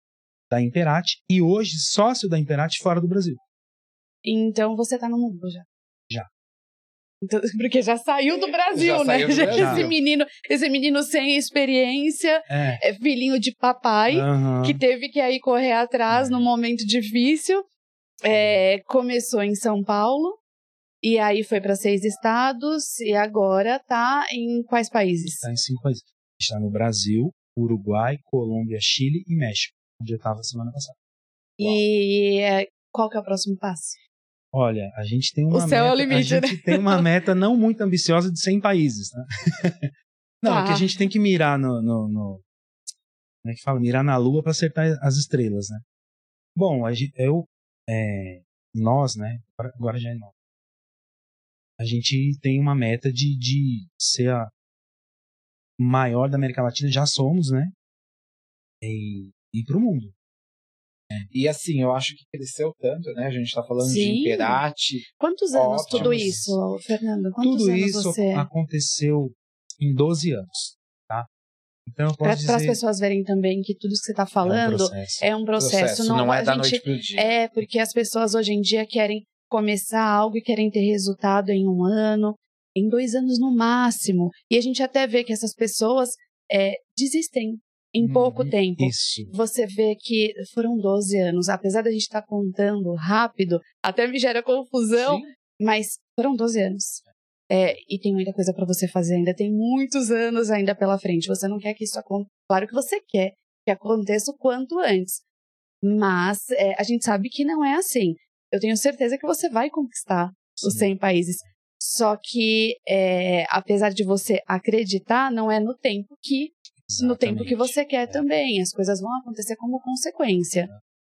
da Imperati e hoje sócio da Imperati fora do Brasil. então você tá no mundo. Já. Porque já saiu do Brasil, Já né? do Brasil. Esse menino, esse menino sem experiência, É. é filhinho de papai, aham. que teve que aí correr atrás É. num momento difícil. É, começou em São Paulo e aí foi para seis estados e agora tá em quais países? Está em cinco países. Está no Brasil, Uruguai, Colômbia, Chile e México, onde eu estava semana passada. E é, qual que é o próximo passo? Olha, a gente tem uma O céu é o meta, limite, a gente tem uma meta não muito ambiciosa de 100 países, né? não, Tá. que a gente tem que mirar no, no, no- como é que fala? Mirar na lua para acertar as estrelas, né? Bom, a gente, eu, é, nós, né? Agora- já é nós. A gente tem uma meta de, de ser a maior da América Latina, já somos, né? E ir pro mundo. E assim, eu acho que cresceu tanto, né? A gente tá falando de Sim. Imperati. Quantos anos tudo isso, Fernando? Quantos Tudo anos isso você... aconteceu em 12 anos, tá? Então eu posso Para dizer as pessoas verem também que tudo que você está é um falando processo. é um processo. não, é a da gente- noite pro dia. É, porque as pessoas hoje em dia querem começar algo e querem ter resultado em um ano, em dois anos no máximo. E a gente até vê que essas pessoas é, desistem em pouco Uhum, tempo. Isso. Você vê que foram 12 anos, apesar da gente estar contando rápido, até me gera confusão, Sim. mas foram 12 anos. É, e tem muita coisa para você fazer ainda, tem muitos anos ainda pela frente. Você não quer que isso aconteça. Claro que você quer que aconteça o quanto antes. Mas é, a gente sabe que não é assim. Eu tenho certeza que você vai conquistar os Sim. 100 países. Só que, é, apesar de você acreditar, não é no tempo que no tempo que Exatamente. você quer É. também. As coisas vão acontecer como consequência.